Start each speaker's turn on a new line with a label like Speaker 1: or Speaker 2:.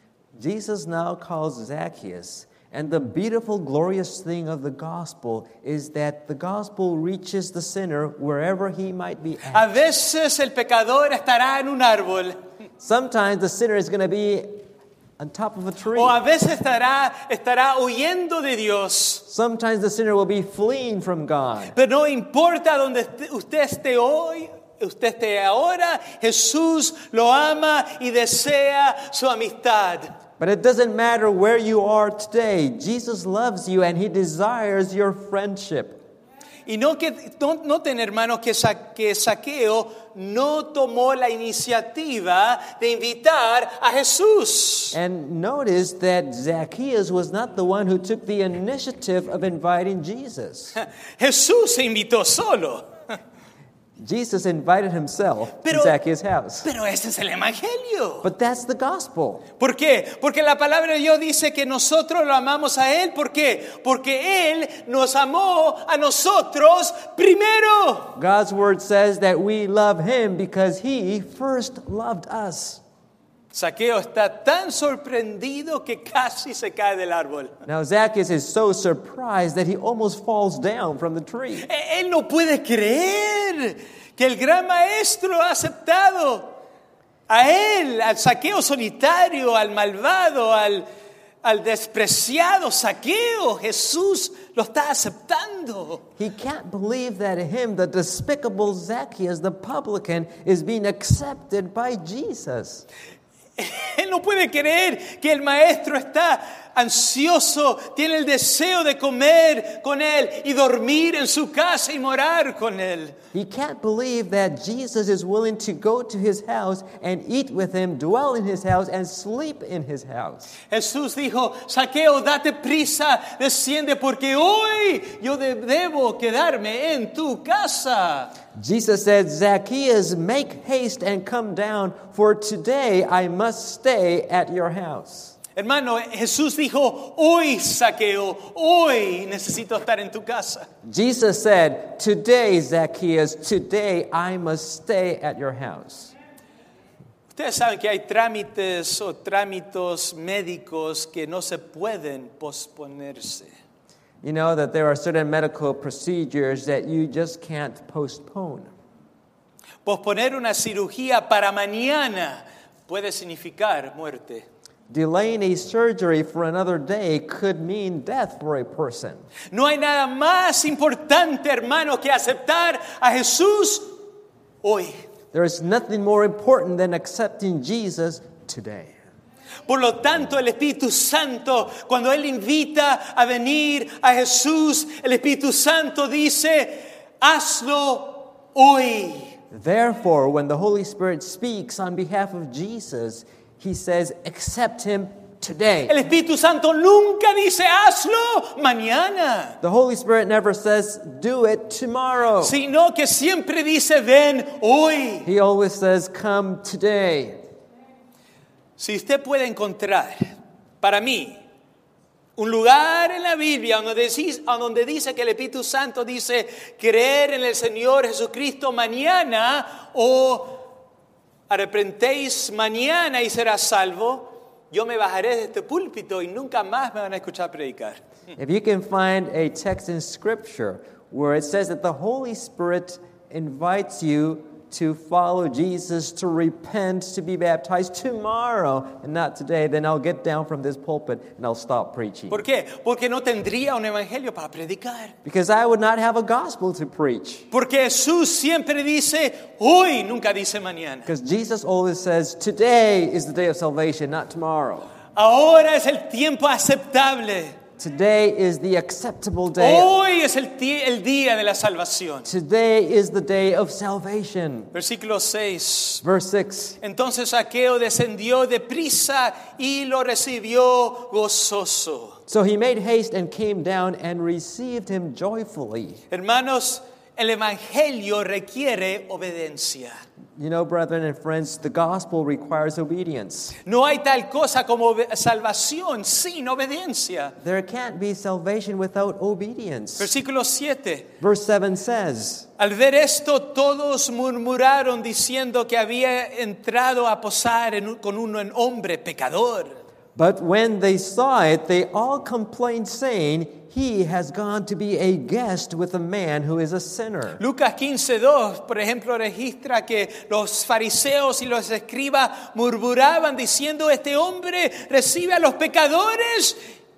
Speaker 1: Jesus now calls Zacchaeus. And the beautiful, glorious thing of the gospel is that the gospel reaches the sinner wherever he might be at.
Speaker 2: A veces el pecador estará en un árbol
Speaker 1: Sometimes the sinner is going to be on top of a tree.
Speaker 2: o a veces estará, estará huyendo de Dios.
Speaker 1: Sometimes the sinner will be fleeing from God.
Speaker 2: Pero no importa donde esté- usted esté hoy, usted esté ahora, Jesús lo ama y desea su amistad.
Speaker 1: But it doesn't matter where you are today, Jesus loves you and he desires your friendship.
Speaker 2: Y no que no, noten, hermanos, que, Sa- que Saqueo no tomó la iniciativa de invitar a Jesús.
Speaker 1: And notice that Zacchaeus was not the one who took the initiative of inviting Jesus.
Speaker 2: Jesús se invitó solo.
Speaker 1: Jesus invited himself
Speaker 2: Pero-
Speaker 1: to Zacchaeus' house.
Speaker 2: Pero ese es el Evangelio.
Speaker 1: But that's the gospel.
Speaker 2: ¿Por qué? Porque la palabra de Dios dice que nosotros lo amamos a Él. ¿Por qué? Porque Él nos amó a nosotros primero.
Speaker 1: God's word says that we love him because he first loved us.
Speaker 2: Saqueo está tan sorprendido que casi se cae del árbol.
Speaker 1: Now, Zacchaeus is so surprised that he almost falls down from the tree.
Speaker 2: E- Él no puede creer que el gran maestro ha aceptado a él, al saqueo solitario, al malvado, al, al despreciado saqueo. Jesús lo está aceptando.
Speaker 1: He can't believe that him, the despicable Zacchaeus, the publican, is being accepted by Jesus.
Speaker 2: Él no puede creer que el maestro está ansioso, tiene el deseo de comer con él y dormir en su casa y morar con él.
Speaker 1: He can't believe that Jesus is willing to go to his house and eat with him, dwell in his house, and sleep in his house.
Speaker 2: Jesús dijo, Saqueo, date prisa, desciende, porque hoy yo de- debo quedarme en tu casa.
Speaker 1: Jesus said, Zacchaeus, make haste and come down, for today I must stay at your house.
Speaker 2: Hermano, Jesús dijo, hoy Saqueo, hoy necesito estar en tu casa.
Speaker 1: Jesus said, Today, Zacchaeus, today I must stay at your house.
Speaker 2: Ustedes saben que hay trámites o trámites médicos que no se pueden posponerse.
Speaker 1: You know that there are certain medical procedures that you just can't postpone.
Speaker 2: Posponer una cirugía para mañana puede significar muerte.
Speaker 1: Delaying a surgery for another day could mean death for a person.
Speaker 2: No hay nada más importante, hermano, que aceptar a Jesús hoy.
Speaker 1: There is nothing more important than accepting Jesus today.
Speaker 2: Por lo tanto, el Espíritu Santo, cuando Él invita a venir a Jesús, el Espíritu Santo dice, hazlo hoy.
Speaker 1: Therefore, when the Holy Spirit speaks on behalf of Jesus, he says, Accept him
Speaker 2: El
Speaker 1: today.
Speaker 2: Espíritu Santo nunca dice, hazlo mañana,
Speaker 1: The Holy Spirit never says, Do it tomorrow.
Speaker 2: sino que siempre dice, ven hoy.
Speaker 1: He always says, Come today.
Speaker 2: Si usted puede encontrar, para mí, un lugar en la Biblia donde dice, donde dice que el Espíritu Santo dice creer en el Señor Jesucristo mañana o arrepentéis mañana y serás salvo, yo me bajaré de este púlpito y nunca más me van a escuchar predicar.
Speaker 1: If you can find a text in Scripture where it says that the Holy Spirit invites you to follow Jesus, to repent, to be baptized tomorrow and not today, then I'll get down from this pulpit and I'll stop preaching.
Speaker 2: ¿Por qué? Porque no tendría un evangelio para predicar.
Speaker 1: Because I would not have a gospel to preach.
Speaker 2: Porque Jesús siempre dice hoy, nunca dice mañana.
Speaker 1: Because Jesus always says, today is the day of salvation, not tomorrow.
Speaker 2: Ahora es el tiempo aceptable.
Speaker 1: Today is the acceptable day.
Speaker 2: Hoy es el, ti- el día de la salvación.
Speaker 1: Today is the day of salvation.
Speaker 2: Versículo 6.
Speaker 1: Verse 6
Speaker 2: Entonces Saqueo descendió deprisa y lo recibió gozoso.
Speaker 1: So he made haste and came down and received him joyfully.
Speaker 2: Hermanos, el evangelio requiere obediencia.
Speaker 1: You know, brethren and friends, the gospel requires obedience.
Speaker 2: No hay tal cosa como obe- salvación sin obediencia.
Speaker 1: There can't be salvation without obedience.
Speaker 2: Versículo 7.
Speaker 1: Verse 7 says,
Speaker 2: Al ver esto, todos murmuraron diciendo que había entrado a posar en un- con un hombre pecador.
Speaker 1: But when they saw it, they all complained, saying, He has gone to be a guest with a man who is a sinner.
Speaker 2: Lucas 15:2, por ejemplo, registra que los fariseos y los escribas murmuraban diciendo, este hombre recibe a los pecadores